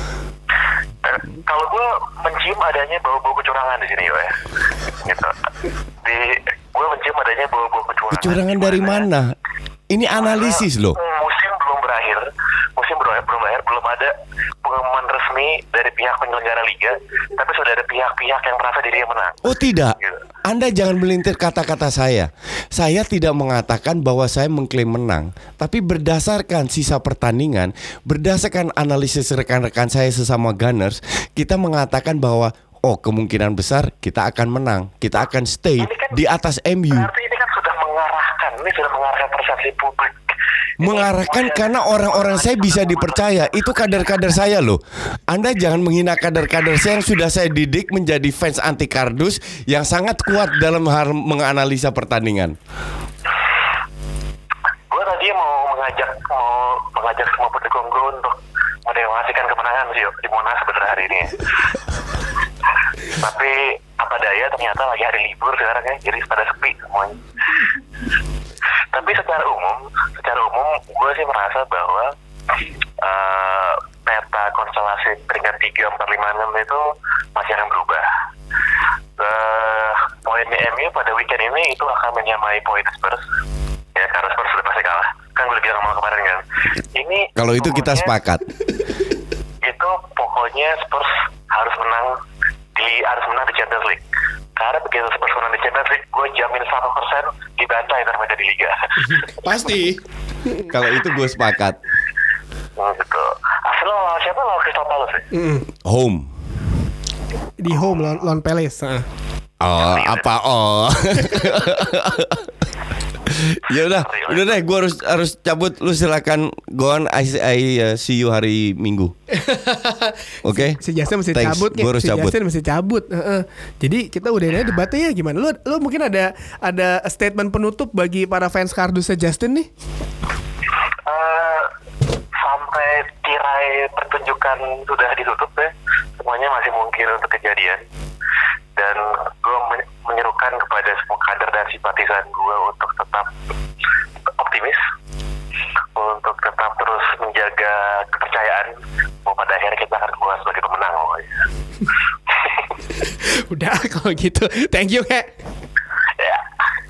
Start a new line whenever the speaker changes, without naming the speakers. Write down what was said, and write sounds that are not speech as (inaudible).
Kalau gue mencium adanya bau-bau kecurangan di sini ya gitu di gue mencium adanya bau-bau kecurangan
Kecurangan dari
mana-
mana? Ini analisis loh.
Musim belum belum berakhir belum ada pengumuman resmi dari pihak penyelenggara liga tapi sudah ada pihak-pihak yang merasa dirinya menang
Oh tidak, Anda jangan melintir kata-kata saya. Saya tidak mengatakan bahwa saya mengklaim menang, tapi berdasarkan sisa pertandingan, berdasarkan analisis rekan-rekan saya sesama Gunners, kita mengatakan bahwa oh kemungkinan besar kita akan menang, kita akan stay di atas MU.
berarti ini kan ini sudah mengarahkan persepsi publik.
Mengarahkan karena orang-orang saya bisa dipercaya. Itu kader-kader saya loh. Anda jangan menghina kader-kader saya yang sudah saya didik menjadi fans anti kardus Yang sangat kuat dalam hal menganalisa pertandingan.
Gue tadi mau mengajak mau mengajak semua pendukung gue untuk mendeklarasikan kemenangan sih di Monas sebenarnya hari ini. Tapi apa daya ternyata lagi hari libur sekarang ya, jadi pada sepi semuanya. Tapi secara umum, secara umum gue sih merasa bahwa eh, peta konstelasi peringkat 3, 4, 5, 6 itu masih akan berubah. Eh, poinnya MU pada weekend ini itu akan menyamai poin Spurs. Ya karena Spurs sudah pasti kalah. Kan gue bilang sama kemarin kan. Ini
Kalau itu kita sepakat.
itu pokoknya Spurs harus menang di harus menang di Champions League karena begitu menang di Champions League gue jamin 100% dibantai mereka di Liga (laughs)
Pasti.
Kalau itu gue sepakat
Hmm, gitu Arsenal lawan siapa lawan Crystal Palace ya?
Mm.
Home
Di home lawan, lawan Palace. Ah.
Oh apa oh (laughs) (laughs) Ya udah, udah deh, gue harus harus cabut. Lu silakan go on. I, I uh, see you hari Minggu. (laughs) Oke.
Si Justin mesti
Thanks,
cabut
Gue harus
si
cabut.
Justin mesti cabut. Heeh. Jadi kita udah ini debatnya ya gimana? Lu lu mungkin ada ada statement penutup bagi para fans kardusnya Justin nih?
Eh, sampai tirai pertunjukan sudah ditutup ya semuanya masih mungkin untuk kejadian dan gue men- menyerukan kepada semua kader dan simpatisan gue untuk tetap optimis untuk tetap terus menjaga kepercayaan bahwa pada akhirnya kita akan keluar sebagai pemenang pokoknya. (laughs)
Udah kalau gitu. Thank you, Kak.